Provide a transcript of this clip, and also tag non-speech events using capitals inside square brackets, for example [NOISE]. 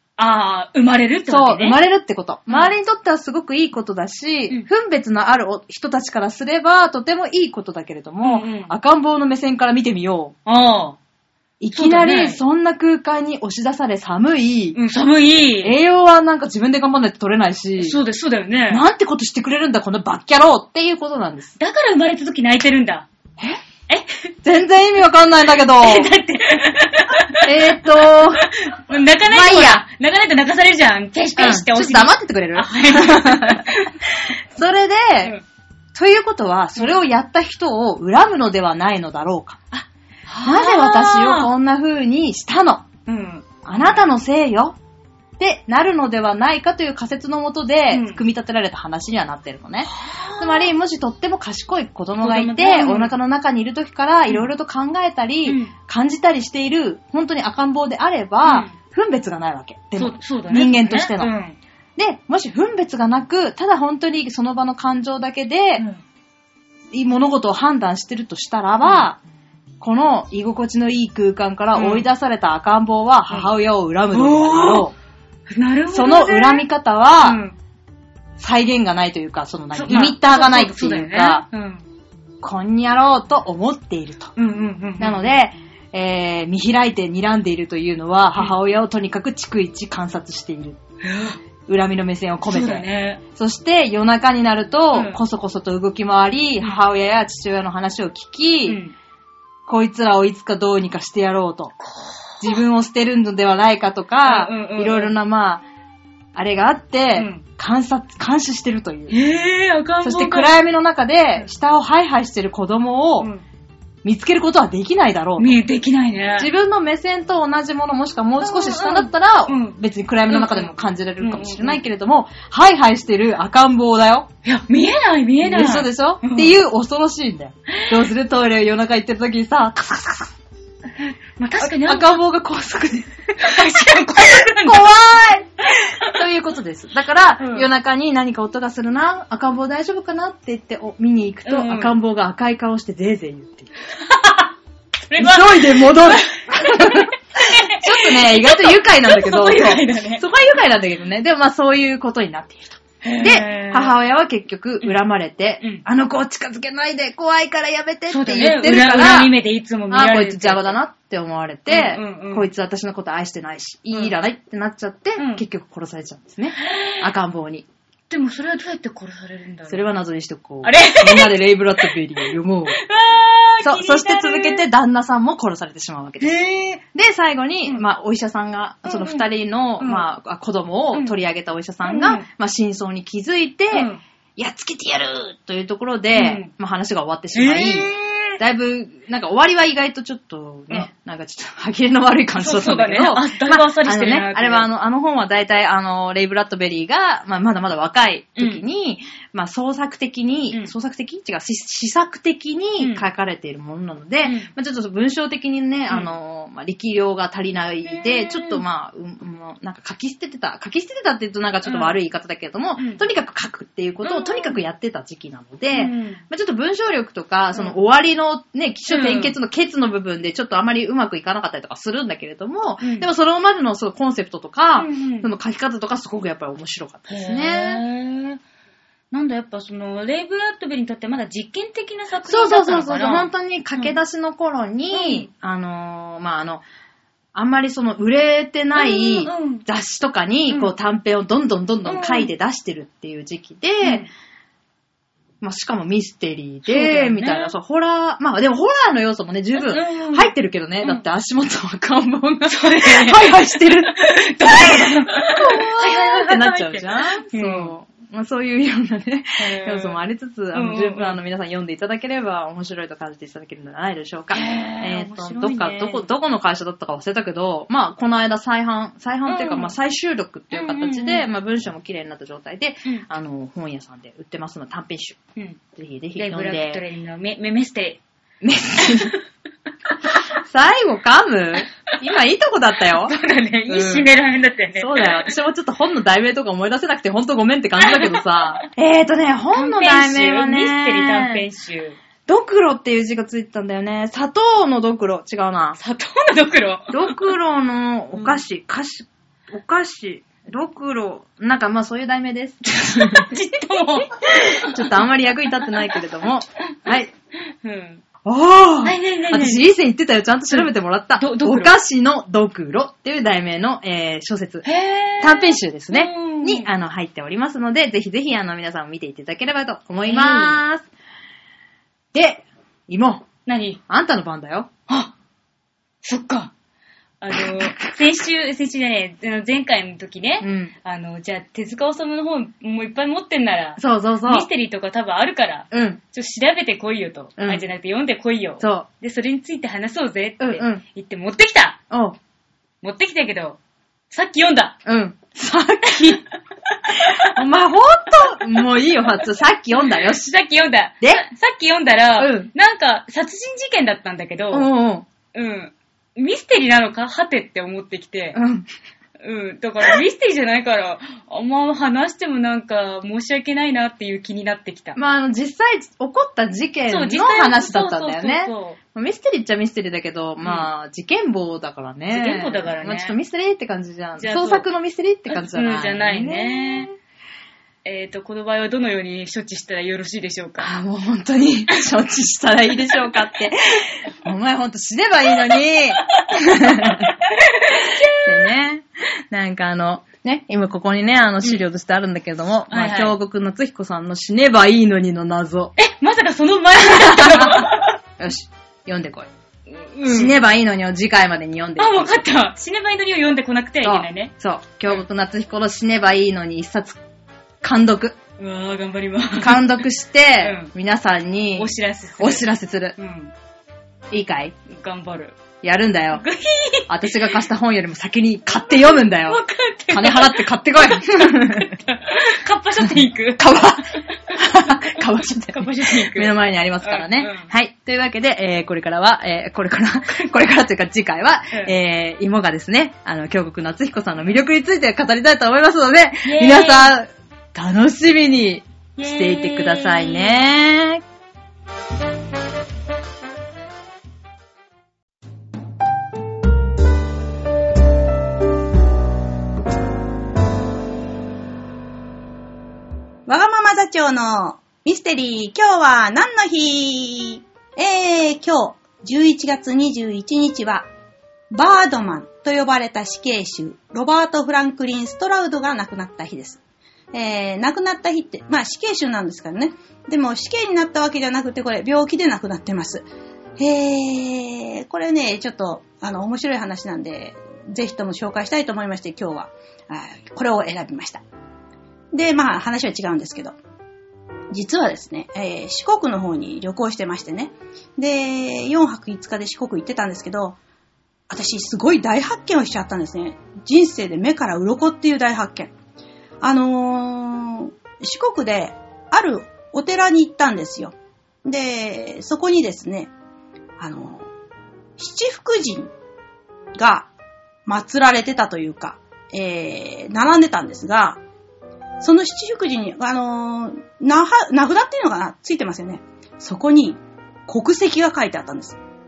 ああ、生まれるってそわう、け生ね。まれれるってこと。うん周りにとってはすごくいいことだし、うん分別のあるお人たちからすれば、とてもいいことだけれども、うんうん赤ん坊の目線から見てみよう。ああ。いきなそうだねりそんな空間に押し出され寒い、うん、寒い。栄養はなんか自分で頑張んないと取れないし、そうだよ、そうだよね。なんてことしてくれるんだ、このバッキャローっていうことなんです。だから生まれた時泣いてるんだ。え全然意味わかんないんだけ [LAUGHS] ど。えだって、 [LAUGHS] え [LAUGHS] ーっと、泣かないと、まあいいや泣かないと泣かされるじゃん。ペシペシって押うんちょっとし黙っててくれるあはいそれで、うんということは、それをやった人を恨むのではないのだろうか。なぜ私をこんな風にしたのうん。あなたのせいよってなるのではないかという仮説のもとでうん、組み立てられた話にはなってるのね。つまり、もしとっても賢い子供がい子て、供がおうん腹の中にいる時からいろいろと考えたり、うん感じたりしている、本当に赤ん坊であれば、うん分別がないわけ。でもそうそうだね。人間としてのうん。で、もし分別がなく、ただ本当にその場の感情だけで、物事を判断してるとしたらば、この居心地のいい空間から追い出された赤ん坊は母親を恨むのであろなるう。ほど。その恨み方はは、再現がないというか、その何、リミッターがないっていうそか、。うまあこんにゃろうと思っていると。そうだよねうんうんうんうん。なので、で、えー見開いて睨んでいるというのは、母親をとにかく逐一観察している。恨みの目線を込めそうて。だね。そして夜中になると、うんこそこそと動き回り、うん母親や父親の話を聞き、うんこいつらをいつかどうにかしてやろうと。自分を捨てるのではないかとかうんうんうんう、んいろいろな、まあ、あれがあって、うん観察、監視してるという。えー、赤ん坊が。そして暗闇の中で、下をハイハイしてる子供をうん見つけることはできないだろうと。見えできないね。自分の目線と同じものもしくはもう少し下だったらうんうん、別に暗闇の中でも感じられるかもしれないけれども、ハイハイしてる赤ん坊だよ。いや、見えない、見えない。でしょでしょ、うんっていう恐ろしいんだよ。どうするトイレ夜中行ってる時にさ、カサカサカサまあ確かにあん赤ん坊が高速で。確かにこう [LAUGHS] なんだ怖いということです。だから、うん夜中に何か音がするな、赤ん坊大丈夫かなって言ってお見に行くと、うん赤ん坊が赤い顔してぜいぜい言ってる。それは、急い [LAUGHS] で戻るちょっとね、意外と愉快なんだけど、そこ愉快だねそうそこは愉快なんだけどね。でもまあそういうことになっていると。で、母親は結局恨まれて、うんあの子を近づけないで、怖いからやめてっそうだて言ね。ってる裏か裏ら、に目でいつも見らあれあ、る。こいつ邪魔だなって思われて、うんうんうんこいつ私のこと愛してないし、うんいらないってなっちゃって、うん結局殺されちゃうんです [LAUGHS] ね。赤ん坊に。でもそれはどうやって殺されるんだろう。それは謎にしとこう。あれみんなでレイブラッドベリーを [LAUGHS] 読もう。わそう、そして続け。て旦那さんも殺されてしまうわけ気です。になるへえ。で、最後に、うんまあ、お医者さんがうんう、んその二人の、うんまあ、子供を取り上げたお医者さうんんが、うんまあ、真相に気づいて、うんやっつけてやるというところで、うんまあ、話が終わってしまい、えーだいぶ、なんか終わりは意外とちょっとね、なんかちょっと歯切れの悪い感じだったんだけど。そうそうだねあだいぶあっさりしてるなまああのね、あれはあの、あの本は大体あの、レイブ・ラッドベリーが、まあまだまだ若い時に、まあ創作的に、うん創作的違う、し試作的うんに書かれているものなので、うんまあちょっと文章的にね、んあの、まあ力量が足りないへで、ーちょっとまあ、うんうんなんか書き捨ててた、書き捨ててたって言うとなんかちょっと悪い言い方だけれども、うんとにかく書くっていうことうをんとにかくやってた時期なのうで、んまあ、ちょっと文章力とか、そうんの終わりのね、起承うん転結の結の部分でちょっとあまりうまくいかなかったりとかするんだけれども、うんでもそれまでのそのコンセプトとか、うんうんその書き方とかすごくやっぱり面白かったですね。へーなんだやっぱその、レイブ・ラッドベリーにとってまだ実験的な作そう品そだうったそのうそかう、な本当に駆け出しの頃に、あのーまあ、あの、あんまりその売れてなういんうんうん雑誌とかに、こう短編をどんどんどんどん書いて出してるっていう時期で、うんまあ、しかもミステリーそうだよで、ねみたいな、そう、ホラー、まあでもホラーの要素もね、十分うん入ってるけどね、うんだって足元は赤ん坊が、そうだよねはいはいして [LAUGHS] る。ドカーンはいはいはいってなっちゃうじゃん。うんそう。まあそういうようなねへ、ー要素もありつつ、あうんうんうの、ん十分あの、皆さん読んでいただければ面白いと感じていただけるのではないでしょうか。へーえっと、面ど白いっねか、どこ、どこの会社だったか忘れたけど、まあ、この間再販、再販っていうか、うんまあ、再収録っていう形うんうんで、うんまあ、文章も綺麗になった状態でうん、あの、本屋さんで売ってますので、短編集。うんぜひぜひレイブ・読んラッドで。ベリーのメメメステね最後 [LAUGHS] 噛む今いいとこだったよ。そうだね。うんいいシネラ編だったよね。そうだよ。私もちょっと本の題名とか思い出せなくて、ほんとごめんって感じだけど [LAUGHS] さ。えーとね、本の題名はね、ミステリー短編集。ドクロっていう字がついてたんだよね。砂糖のドクロ。違うな。砂糖のドク [LAUGHS] ロ。ドクロのお菓子、菓子、お菓子、ドクロ。なんかまあそういう題名です。ちっとも。ちょっとあんまり役に立ってないけれ [LAUGHS] ども。はい。うん。ああないないないない私、以前言ってたよ。ちゃんと調べてもらった。どどこお菓子のドクロっていう題名の、えー小説。へ短編集ですねうん。に、あの、入っておりますので、ぜひぜひ、あの、皆さんも見ていただければと思います。で、妹、何あんたの番だよ。あそっか。あの、先週、先週じゃねえ、あの前回の時ね、うんあの、じゃあ、手塚治虫の本もういっぱい持ってんなら、そうそうそうミ。ステリーとか多分あるから、うん。ちょっと調べてこいよと。うんあ、じゃなくて読んでこいよ。そう。で、それについて話そうぜってうんうん言って持ってきたおう。持ってきたけど、さっき読んだうん。さっ [LAUGHS] き。お前ほんと、もういいよ、初。さっき読んだよ。よし。さっき読んだでささっき読んだら、うんなんか殺人事件だったんだけど、うんうん。うんミステリーなのかはてって思ってきて、うん。うん。だからミステリーじゃないから、あんま話してもなんか申し訳ないなっていう気になってきた。まあ、あの、実際起こった事件そうの実際の話だったんだそよね。うそうそうそうまあミステリーっちゃミステリーだけど、まあ、事件簿だからね。事件簿だからねまあ、ちょっとミステリーって感じじゃん。じゃあそう創作のミステリーって感じじゃない、うんじゃないね。えっ、と、この場合はどのように処置したらよろしいでしょうか。ああ、もう本当に承知したらいいでしょうかって。お前ほんと死ねばいいのに。でね。なんかあの、ね、今ここにね、あの資料としてあるんだけれども、うんはいまはいあ、京極夏彦さんの死ねばいいのにの謎。え、まさかその前 [LAUGHS] にだったよし、読んでこい。の、死ねばいいのにを次回までに読んであ、わかった。死ねばいいのにを読んでこなくてはいけないね。そう。京極夏彦の死ねばいいのに一冊、監読。うわー、頑張ります。監読して、うん皆さんにお知らせする。お知らせする。うん。いいかい頑張 [LAUGHS] る。やるんだよグ。ヒ私が貸した本よりも先に買って読むんだーわよ。かって金払って買っ [LAUGHS] てこい。カッパ書店行く。かわ、 [LAUGHS] かわしてカッパ書店行く。目の前にありますからね。うんうんはい。というわけで、えー、これからは、えー、これから、 [LAUGHS] これからというか次回は、うんえー、芋がですね、あの、京極夏彦さんの魅力について語りたいと思いますのでイエーイ、皆さん、楽しみにしていてくださいね。長のミステリー、今日は何の日えー、今日、11月21日は、バードマンと呼ばれた死刑囚、ロバート・フランクリン・ストラウドが亡くなった日です。えー、亡くなった日って、まあ死刑囚なんですからね。でも死刑になったわけじゃなくて、これ病気で亡くなってます。へー、これね、ちょっと、あの、面白い話なんで、ぜひとも紹介したいと思いまして、今日は、あーこれを選びました。で、まあ話は違うんですけど、実はですね、えー四国の方に旅行してましてね、で、4泊5日で四国行ってたんですけど、私すごい大発見をしちゃったんですね。人生で目から鱗っていう大発見。あのー四国であるお寺に行ったんですよ。で、そこにですね、あのー七福神が祀られてたというか、えー、並んでたんですが、その七福神に、あのーなは、名札っていうのがなついてますよね。そこに国籍が書いてあったんです。